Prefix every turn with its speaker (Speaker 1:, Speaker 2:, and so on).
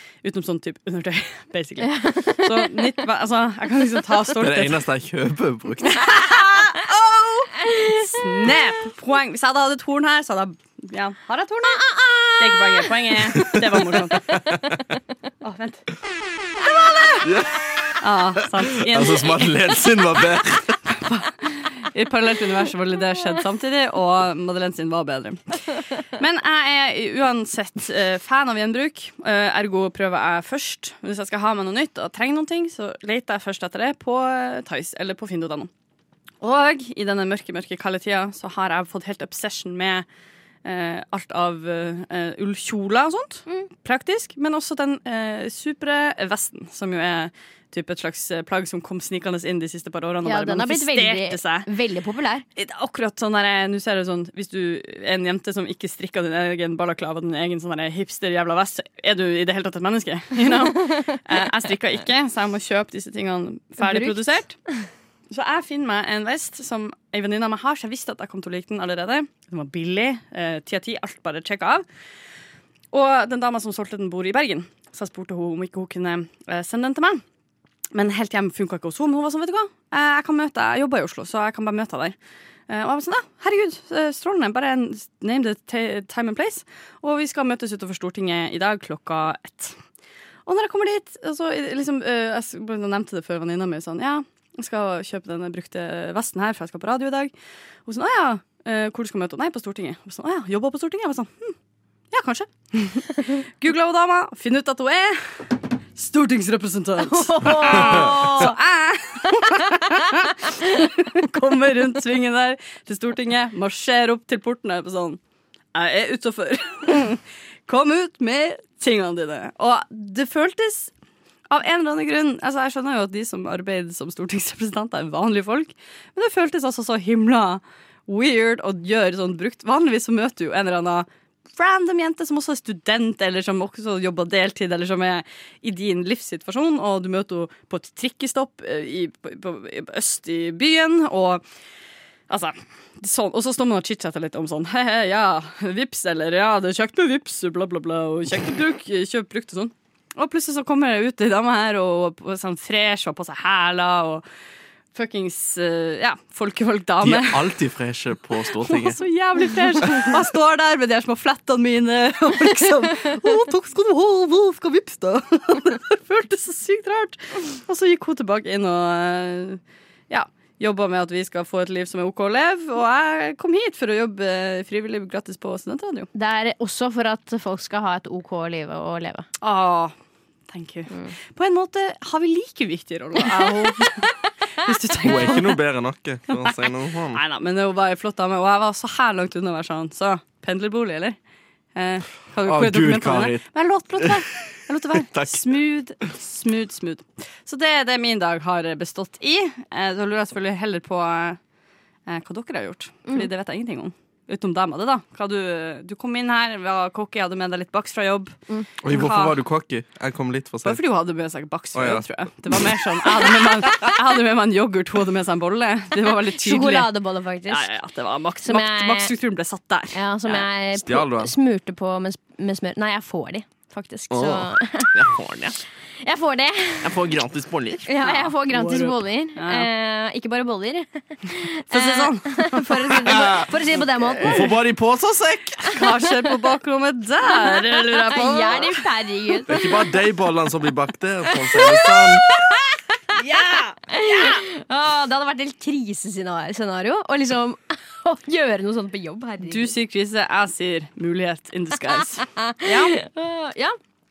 Speaker 1: Utenom sånn type undertøy, basically. Så nytt, altså, jeg kan liksom ta
Speaker 2: Det er det
Speaker 1: stolthet Oh!
Speaker 2: eneste jeg kjøper brukt.
Speaker 1: Snap! Poeng. Hvis jeg hadde hatt et horn her, så hadde jeg ja, Har jeg et horn?
Speaker 2: Ah,
Speaker 1: her? Det er ikke poenget. Poenget Det var morsomt. Å, vent. Det var det! Ja, sant. I,
Speaker 2: Jeg
Speaker 1: en,
Speaker 2: syns Altså, Madeleine sin var bedre.
Speaker 1: I et parallelt univers så ville det skjedd samtidig, og Madeleine sin var bedre. Men jeg er uansett eh, fan av gjenbruk, eh, ergo prøver jeg først. Hvis jeg skal ha meg noe nytt og trenger noen ting, så leter jeg først etter det på eh, Tice eller på finn.no. Og i denne mørke, mørke kalde tida så har jeg fått helt obsession med eh, alt av eh, ullkjoler og sånt.
Speaker 3: Mm.
Speaker 1: Praktisk. Men også den eh, supre vesten, som jo er typ et slags eh, plagg som kom snikende inn de siste par årene. og
Speaker 3: Ja,
Speaker 1: bare
Speaker 3: den har blitt
Speaker 1: manifesterte
Speaker 3: veldig,
Speaker 1: seg.
Speaker 3: veldig populær.
Speaker 1: Det er akkurat sånn der, nå ser jeg det sånn, Hvis du er en jente som ikke strikker din egen balaklava, din egen sånn der hipster-jævla vest, så er du i det hele tatt et menneske? You know? Eh, jeg strikker ikke, så jeg må kjøpe disse tingene ferdig
Speaker 3: Brukt.
Speaker 1: produsert. Så jeg finner meg en vest som ei venninne av meg har, så jeg visste at jeg kom til å like den allerede. Den var billig. eh, Ti av ti, alt bare sjekka av. Og den dama som solgte den, bor i Bergen, så jeg spurte hun om ikke hun kunne eh, sende den til meg. Men helt hjem funka ikke hos henne. Men hun var sånn, vet du hva, eh, jeg kan møte deg. Jeg jobber i Oslo, så jeg kan bare møte deg der. Eh, Og jeg var sånn, ja, herregud, eh, strålende. Bare en- name the ta- time and place. Og vi skal møtes utenfor Stortinget i dag klokka ett. Og når jeg kommer dit, og så liksom, eh, jeg s- jeg nevnte det før venninna mi, sånn, ja, jeg skal kjøpe denne brukte vesten her, for jeg skal på radio i dag. Hun sånn, å ja, eh, hvor du skal møte? Nei, på Stortinget. Hun sånn, å ja, jobber på Stortinget? Jeg var sånn, hm, ja, kanskje. Googlet hun dama, finner ut at hun er stortingsrepresentant. Så jeg kommer rundt svingen der til Stortinget, marsjerer opp til porten og er på sånn Jeg er utafor. Kom ut med tingene dine. Og det føltes av en eller annen grunn altså Jeg skjønner jo at de som arbeider som stortingsrepresentanter, er vanlige folk, men det føltes altså så himla weird å gjøre sånn brukt. Vanligvis så møter du jo en eller annen random jente som også er student, eller som også jobber deltid, eller som er i din livssituasjon, og du møter henne på et trikkestopp eh, i, på, på, i øst i byen, og Altså, sånn. Og så står man og chitchatter litt om sånn He-he, ja, vips, eller ja, det er kjekt med vips, bla, bla, bla, og kjekt å bruke, kjøp brukt og sånn. Og plutselig så kommer det ut ei dame her og, og sånn fresh og på seg hæler og fuckings eh, ja, folkevalgt
Speaker 2: De
Speaker 1: dame.
Speaker 2: er alltid freshe
Speaker 1: Hun
Speaker 2: på
Speaker 1: var
Speaker 2: Stortinget.
Speaker 1: så jævlig fresh. Og Jeg står der med de her små flettene mine og liksom Å, takk skal du ha, hva skal vips, da? Det føltes så sykt rart. Og så gikk hun tilbake inn og eh, ja, jobba med at vi skal få et liv som er OK å leve. Og jeg kom hit for å jobbe frivillig gratis på studentradio.
Speaker 3: Det er også for at folk skal ha et OK liv å leve.
Speaker 1: Ah, thank you. Mm. På en måte har vi like viktige roller, jeg og hun. Hvis du
Speaker 2: Hun
Speaker 1: tenker
Speaker 2: er ikke noe bedre enn oss. for å si noe sånn.
Speaker 1: Nei da, men det var ei flott dame, og jeg var så her langt unna å være sånn. Så pendlerbolig, eller? Eh, kan,
Speaker 2: Å,
Speaker 1: hvor er
Speaker 2: Gud,
Speaker 1: dokumentene?
Speaker 2: Kari.
Speaker 1: Men jeg lot lot det være. Jeg lot det være.
Speaker 2: Takk.
Speaker 1: smooth, smooth, smooth. Så det er det min dag har bestått i. Eh, da lurer jeg selvfølgelig heller på eh, hva dere har gjort, Fordi det vet jeg ingenting om. Utenom deg, Madde, da. Hva du, du kom inn her, var kokke, hadde med deg litt bakst fra jobb.
Speaker 2: Oi, hvorfor var du cocky? Jeg kom litt for
Speaker 1: Bare
Speaker 2: sent.
Speaker 1: fordi hun hadde med seg baks fra
Speaker 2: Å, ja.
Speaker 1: jobb, tror jeg. Det var mer sånn, jeg hadde, med meg, en- jeg hadde med meg en yoghurt, hun hadde med seg en bolle. Det var veldig tydelig.
Speaker 3: Sjokoladeboller, faktisk.
Speaker 1: Ja, ja, ja, det var makt,
Speaker 3: Som
Speaker 1: makt,
Speaker 3: jeg-
Speaker 1: maktstrukturen ble satt der.
Speaker 3: Ja, som
Speaker 1: Ja.
Speaker 3: jeg
Speaker 2: Stjal du den?
Speaker 3: smurte på med, med smør. Nei, jeg får de, faktisk.
Speaker 2: Åh.
Speaker 3: Så
Speaker 1: Jeg får den, ja.
Speaker 3: jeg får det.
Speaker 2: Jeg får gratis boller.
Speaker 3: Ja, jeg får gratis
Speaker 1: What up?
Speaker 3: boller.
Speaker 1: Ja,
Speaker 3: Eh, ikke bare boller.
Speaker 1: For å si det sånn,
Speaker 3: For å si det, for å si det på den måten.
Speaker 2: Hvorfor bare i posesekk?
Speaker 1: hva skjer på bakrommet der, lurer jeg på?
Speaker 3: Jeg er i herregud.
Speaker 2: Det er ikke bare de bollene som blir bakt der. for å si det sånn.
Speaker 3: Åh, det hadde vært et krisescenario å liksom å gjøre noe sånt på jobb. Herregud.
Speaker 1: Du sier krise, jeg sier mulighet in disguise.
Speaker 3: Åh, ja. Eh,